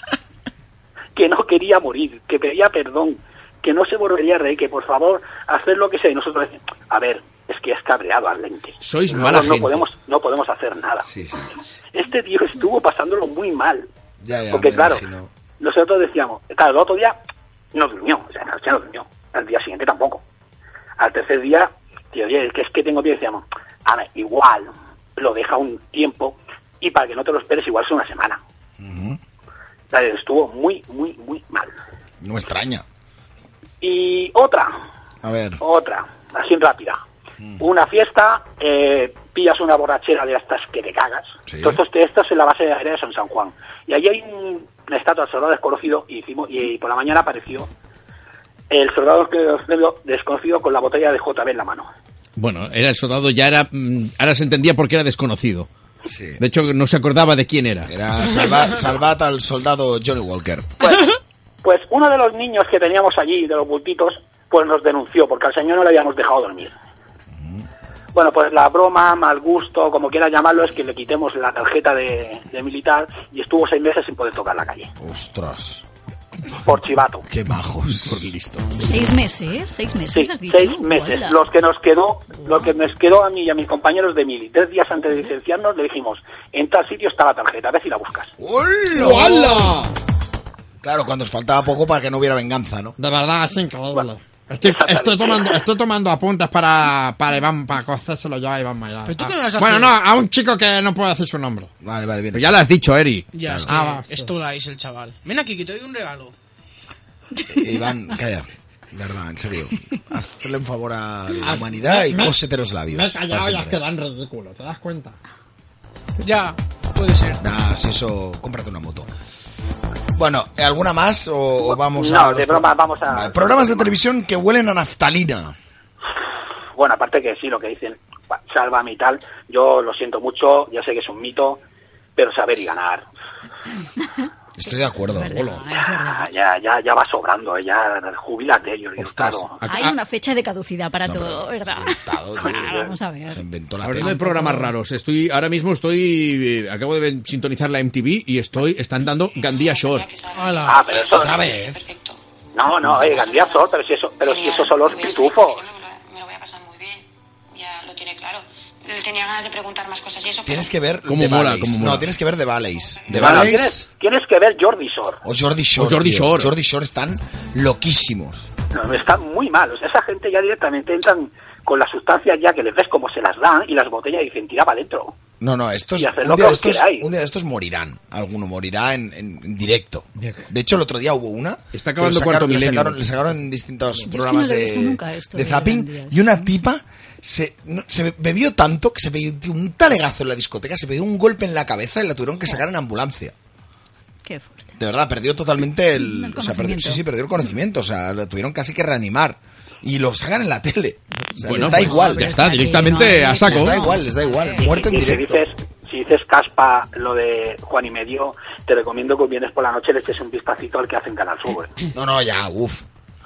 que no quería morir, que pedía perdón, que no se volvería a reír, que por favor, hacer lo que sea. Y nosotros decimos, a ver, es que has cabreado al lente. Sois Nosotros mala no gente. podemos, no podemos hacer nada. Sí, sí. Este tío estuvo pasándolo muy mal. Ya, ya, Porque claro, imagino. nosotros decíamos, claro, el otro día no durmió, o sea, la noche no durmió, al día siguiente tampoco. Al tercer día, tío, oye, que es que tengo que decíamos, a ver, igual, lo deja un tiempo y para que no te lo esperes, igual es una semana. O sea, Estuvo muy, muy, muy mal. No extraña. Y otra, A ver. otra, así rápida. Una fiesta, eh, pillas una borrachera de estas que te cagas. Sí. Todo esto, esto es en la base de San San Juan. Y allí hay un- una estatua del soldado desconocido y, hicimos, y por la mañana apareció el soldado desconocido con la botella de JB en la mano. Bueno, era el soldado, ya era. mm, Ahora se entendía por qué era desconocido. Sí. De hecho, no se acordaba de quién era. Era salvad, salvad al soldado Johnny Walker. Pues uno de los niños que teníamos allí, de los bultitos, pues nos denunció porque al señor no le habíamos dejado dormir. Bueno, pues la broma, mal gusto, como quieras llamarlo, es que le quitemos la tarjeta de, de militar y estuvo seis meses sin poder tocar la calle. Ostras. Por chivato. Qué majos. Por listo. ¿Seis meses? ¿Seis meses Sí, has dicho? seis meses. Hola. Los que nos quedó, lo que nos quedó a mí y a mis compañeros de mili, tres días antes de licenciarnos, le dijimos, en tal sitio está la tarjeta, a ver si la buscas. ¡Hola! Claro, cuando os faltaba poco para que no hubiera venganza, ¿no? De verdad, es increíble. Estoy, estoy tomando, estoy tomando apuntes para, para Iván, para cocérselo yo a Iván Mayar. ¿Pero tú Ah, qué me vas a Bueno, hacer? no, a un chico que no puedo decir su nombre. Vale, vale, bien. Pero ya lo has dicho, Eri. Ya, es que Ah, va, hizo el chaval. Ven aquí, que te doy un regalo. Iván, calla. De verdad, en serio. Hazle un favor a la humanidad y cósete los labios. Me he callado y has quedado en ridículo, ¿te das cuenta? Ya, puede ser. Nah, si eso, cómprate una moto. Bueno, ¿alguna más o, o vamos No, a... de broma, vamos a... Programas de televisión que huelen a naftalina. Bueno, aparte que sí, lo que dicen, "Buah, sálvame y tal, yo lo siento mucho, ya sé que es un mito, pero saber y ganar. Estoy de acuerdo. Ah, Ya, ya, ya va sobrando, eh, ya jubílate, claro. Hay una fecha de caducidad para todo, ¿verdad? Vamos a ver. Se inventó la Hablando de programas raros, estoy ahora mismo estoy eh, acabo de sintonizar la MTV y estoy están dando Gandía Shore. Ah, pero eso... Otra vez. No, no, eh, Gandía Sol, pero si eso, pero si esos son los pitufos. Me lo voy a pasar muy bien. Ya lo tiene claro. Él tenía ganas de preguntar más cosas y eso. Tienes que ver Cómo The mola, cómo mola. No, tienes que ver The Valleys. Bueno, Valleys tienes, tienes que ver Jordi Shore. o Jordi Shore. O Jordi. Shore. Jordi Shore están loquísimos. No, está muy mal. O sea, esa gente ya directamente entran con las sustancias ya que les ves como se las dan y las botellas y dicen, tira para adentro. No, no, estos, un, día de estos, queráis. un día de estos morirán. Alguno morirá en, en- en directo. De hecho, el otro día hubo una. Está acabando le cuarto sacaron, le milenio. sacaron, le sacaron en distintos Yo es que programas no de, nunca de de zapping. Y una tipa se, no- se bebió tanto que se dio un talegazo en la discoteca, se dio un golpe en la cabeza y la tuvieron que sacar en ambulancia. Qué fuerte. De verdad, perdió totalmente el. El o sea, perdió, conocimiento. sí, sí, perdió el conocimiento. O sea, lo tuvieron casi que reanimar. Y lo sacan en la tele. O sea, Bueno, les da pues, igual. ya está, directamente a saco. Les da igual, les da igual. Muerte en si directo. dices, si dices caspa lo de Juan y medio, te recomiendo que vienes por la noche le eches un vistacito al que hacen Canal Sur. No, no, ya, uff.